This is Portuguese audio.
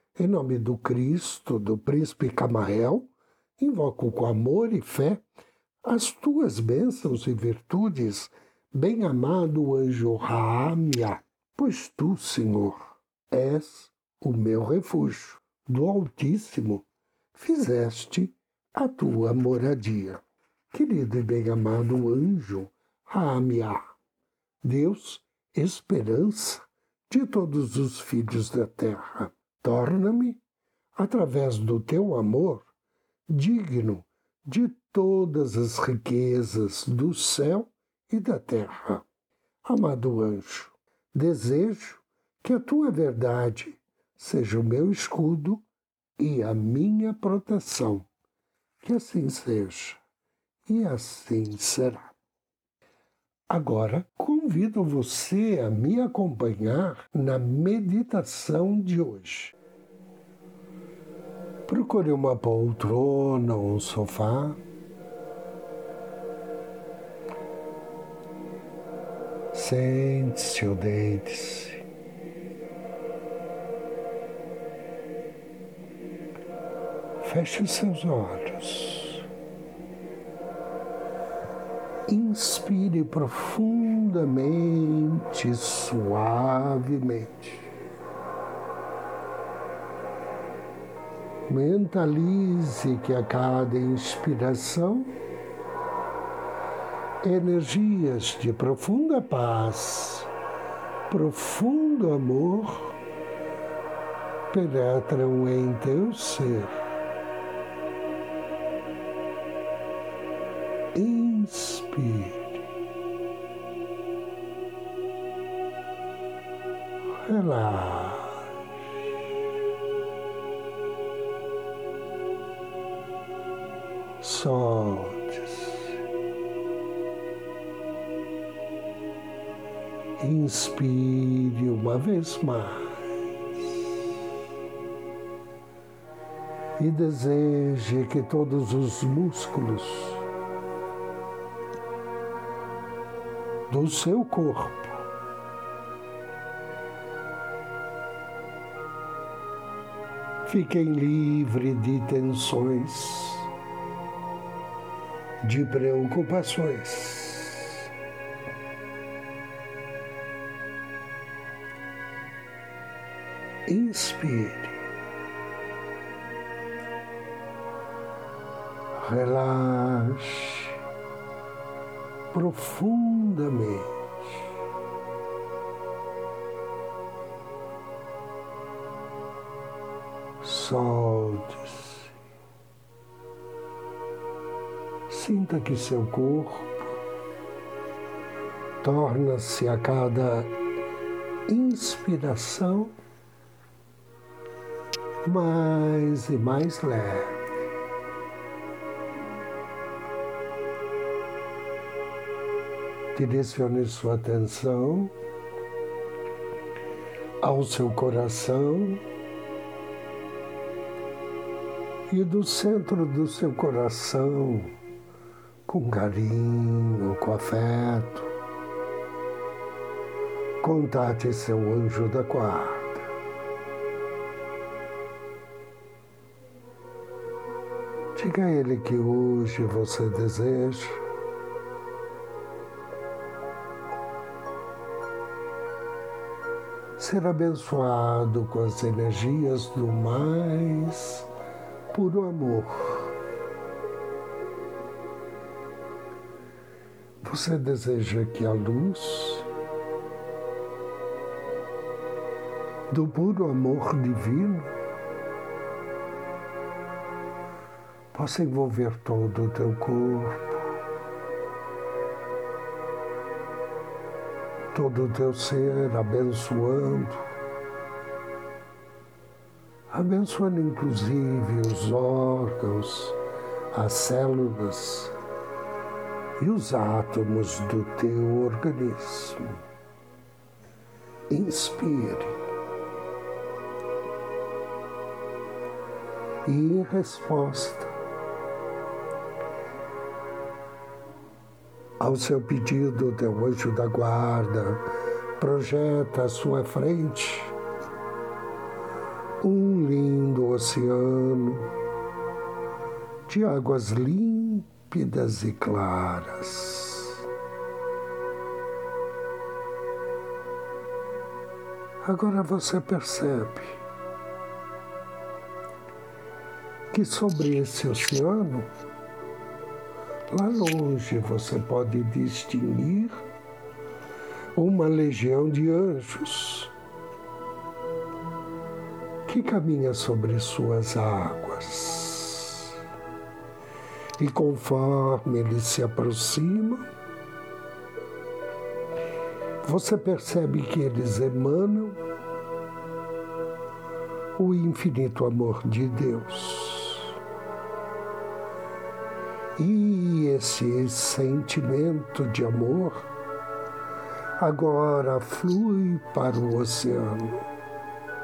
Em nome do Cristo, do príncipe Camael, invoco com amor e fé as tuas bênçãos e virtudes, bem-amado anjo Raamia, pois tu, Senhor, és o meu refúgio do Altíssimo fizeste a tua moradia. Querido e bem-amado anjo Raamiá, Deus, esperança de todos os filhos da terra, torna-me, através do teu amor, digno de todas as riquezas do céu e da terra. Amado anjo, desejo que a tua verdade seja o meu escudo e a minha proteção. Que assim seja, e assim será. Agora, convido você a me acompanhar na meditação de hoje. Procure uma poltrona ou um sofá. Sente-se ou deite-se. Feche os seus olhos. Inspire profundamente, suavemente. Mentalize que a cada inspiração, energias de profunda paz, profundo amor penetram em teu ser. Inspire. Relaxe. Solte-se. Inspire uma vez mais. E deseje que todos os músculos do seu corpo. Fiquem livre de tensões, de preocupações. Inspire. Relaxe profundamente. Solte-se. Sinta que seu corpo torna-se a cada inspiração mais e mais leve. Direcione sua atenção ao seu coração e do centro do seu coração, com carinho, com afeto, contate seu anjo da guarda. Diga a ele que hoje você deseja ser abençoado com as energias do mais puro amor. Você deseja que a luz do puro amor divino possa envolver todo o teu corpo, todo o teu ser, abençoando, abençoando inclusive os órgãos, as células e os átomos do teu organismo. Inspire. E em resposta, ao seu pedido, teu anjo da guarda projeta à sua frente um lindo oceano de águas límpidas e claras. Agora você percebe que sobre esse oceano Lá longe você pode distinguir uma legião de anjos que caminha sobre suas águas. E conforme ele se aproxima, você percebe que eles emanam o infinito amor de Deus. E esse sentimento de amor agora flui para o oceano,